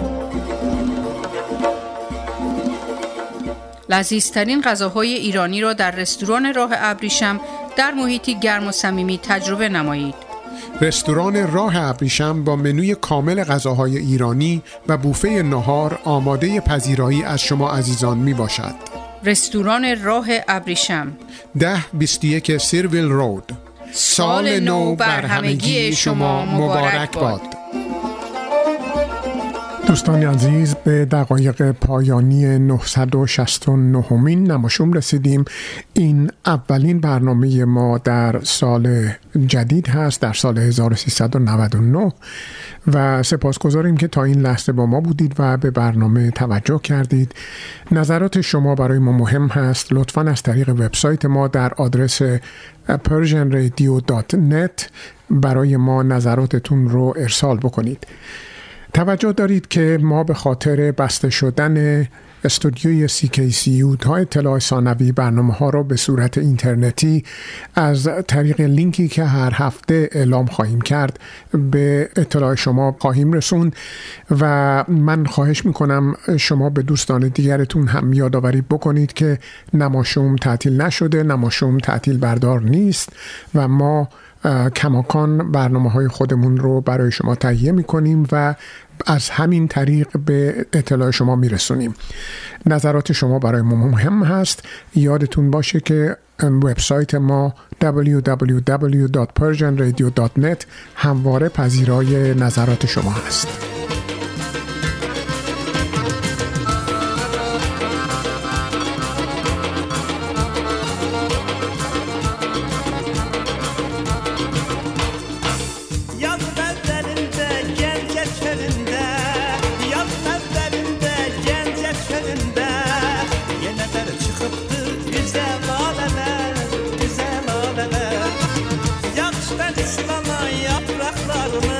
لذیذترین غذاهای ایرانی را در رستوران راه ابریشم در محیطی گرم و صمیمی تجربه نمایید. رستوران راه ابریشم با منوی کامل غذاهای ایرانی و بوفه نهار آماده پذیرایی از شما عزیزان می باشد. رستوران راه ابریشم ده 21 سیرویل رود سال نو بر همگی شما مبارک باد. دوستان عزیز به دقایق پایانی 969 مین نماشوم رسیدیم. این اولین برنامه ما در سال جدید هست در سال 1399 و سپاسگزاریم که تا این لحظه با ما بودید و به برنامه توجه کردید. نظرات شما برای ما مهم هست. لطفا از طریق وبسایت ما در آدرس persianradio.net برای ما نظراتتون رو ارسال بکنید. توجه دارید که ما به خاطر بسته شدن استودیوی CKCU تا اطلاع ثانوی برنامه ها را به صورت اینترنتی از طریق لینکی که هر هفته اعلام خواهیم کرد به اطلاع شما خواهیم رسوند و من خواهش می‌کنم شما به دوستان دیگرتون هم یادآوری بکنید که نماشوم تعطیل نشده نماشوم تعطیل بردار نیست و ما کماکان برنامه های خودمون رو برای شما تهیه می‌کنیم و از همین طریق به اطلاع شما میرسونیم. نظرات شما برای ما مهم هست. یادتون باشه که وبسایت ما www.persianradio.net همواره پذیرای نظرات شما هست.